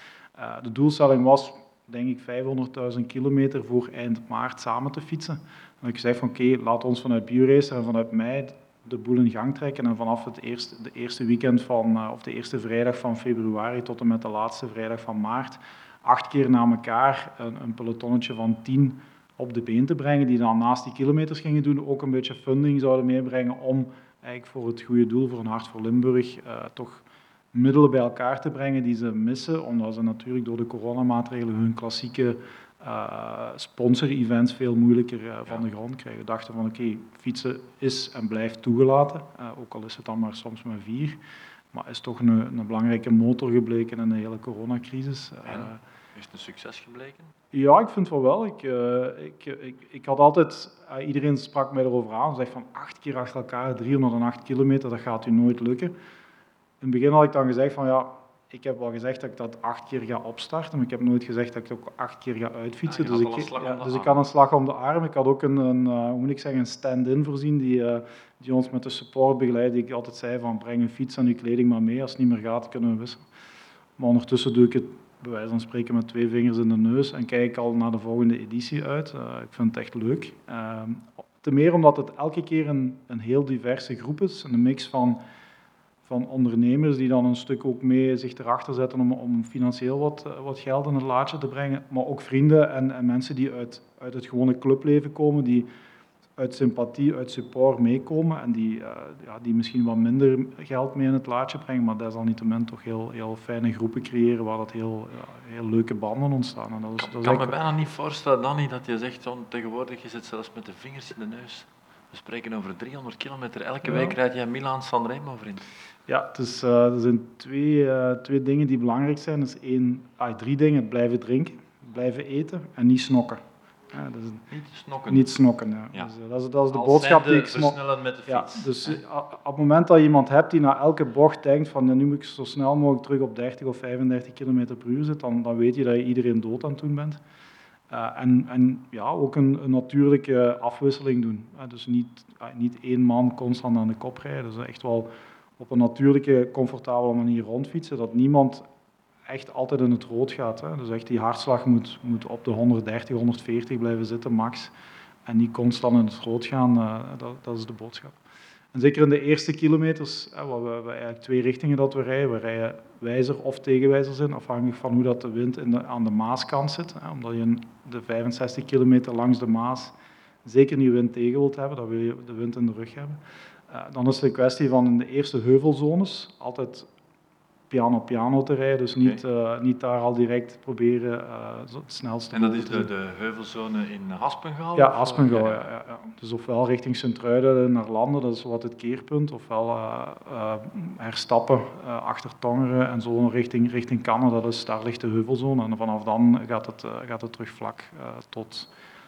De doelstelling was, denk ik, 500.000 kilometer voor eind maart samen te fietsen. En ik zei van oké, laat ons vanuit BioRacer en vanuit mij de boel in gang trekken. En vanaf het eerste, de eerste weekend van, eh, of de eerste vrijdag van februari tot en met de laatste vrijdag van maart, acht keer na elkaar een, een pelotonnetje van tien op de been te brengen, die dan naast die kilometers gingen doen, ook een beetje funding zouden meebrengen om eigenlijk voor het goede doel, voor een Hart voor Limburg, eh, toch middelen bij elkaar te brengen die ze missen, omdat ze natuurlijk door de coronamaatregelen hun klassieke eh, sponsor-events veel moeilijker eh, van de grond krijgen. We dachten van oké, fietsen is en blijft toegelaten, eh, ook al is het dan maar soms maar vier, maar is toch een, een belangrijke motor gebleken in de hele coronacrisis. En? Is het een succes gebleken? ja, ik vind van wel. Ik, ik, ik, ik had altijd, iedereen sprak mij erover aan, zegt van acht keer achter elkaar, 308 kilometer, dat gaat u nooit lukken. In het begin had ik dan gezegd van ja, ik heb wel gezegd dat ik dat acht keer ga opstarten, maar ik heb nooit gezegd dat ik het ook acht keer ga uitfietsen. Ah, dus al een ik, ja, dus ik had een slag om de arm. Ik had ook een, een eh, hoe moet ik zeggen, een stand-in voorzien die, eh, die ons met de support begeleidt. Die ik altijd zei van breng een fiets en uw kleding maar mee. Als het niet meer gaat, kunnen we wisselen. Maar ondertussen doe ik het bij wijze van spreken met twee vingers in de neus en kijk al naar de volgende editie uit. Eh, ik vind het echt leuk. Ehm, Ten meer omdat het elke keer een, een heel diverse groep is. Een mix van, van ondernemers die dan een stuk ook mee zich erachter zetten om, om financieel wat, eh, wat geld in het laadje te brengen. Maar ook vrienden en, en mensen die uit, uit het gewone clubleven komen, die uit sympathie, uit support meekomen en die, uh, ja, die misschien wat minder geld mee in het laadje brengen, maar desalniettemin toch heel, heel fijne groepen creëren waar dat heel, ja, heel leuke banden ontstaan. En dat is, Ik dat is kan me bijna niet voorstellen, Danny, dat je zegt, tegenwoordig je zit zelfs met de vingers in de neus. We spreken over 300 kilometer. Elke Ja. week rijd jij Milaan-San Remo, vriend. Ja, is, eh, er zijn twee, eh, twee dingen die belangrijk zijn. Dat is één, ah, drie dingen. Blijven drinken, blijven eten en niet snokken. Ja, is Niet snokken. niet snokken. Ja. Ja. Dus, eh, dat, is, dat is de boodschap die ik met de Ja, fiets. dus eh, a- op het moment dat je iemand hebt die na elke bocht denkt van ja, nu moet ik zo snel mogelijk terug op 30 of 35 km per uur zitten, dan, dan weet je dat je iedereen dood aan het doen bent. En, en ja, ook een, een natuurlijke afwisseling doen. Dus niet, niet één man constant aan de kop rijden. Dus echt wel op een natuurlijke, comfortabele manier rondfietsen. Dat niemand echt altijd in het rood gaat. Hè. Dus echt die hartslag moet, moet op de 130, 140 blijven zitten, max. En niet constant in het rood gaan, eh, dat, dat is de boodschap. En zeker in de eerste kilometers, hè, we, eigenlijk twee richtingen dat we rijden. We rijden wijzer of tegenwijzers in, afhankelijk van hoe dat de wind in de, aan de Maaskant zit. Hè, omdat je de 65 kilometer langs de Maas zeker niet wind tegen wilt hebben, dan wil je de wind in de rug hebben. Eh, dan is het een kwestie van in de eerste heuvelzones altijd piano-piano te rijden, dus niet, eh, niet daar al direct proberen zo het snelste En dat is de, de heuvelsone in Haspengouw? Ja, of, eh, Aspengouw, ja, ja, ja. Dus ofwel richting Sint-Truiden naar Landen, dat is wat het keerpunt, ofwel herstappen achter Tongeren en zo richting, richting Cannes, dat is, daar ligt de heuvelzone. En vanaf dan gaat het, gaat het terug vlak tot,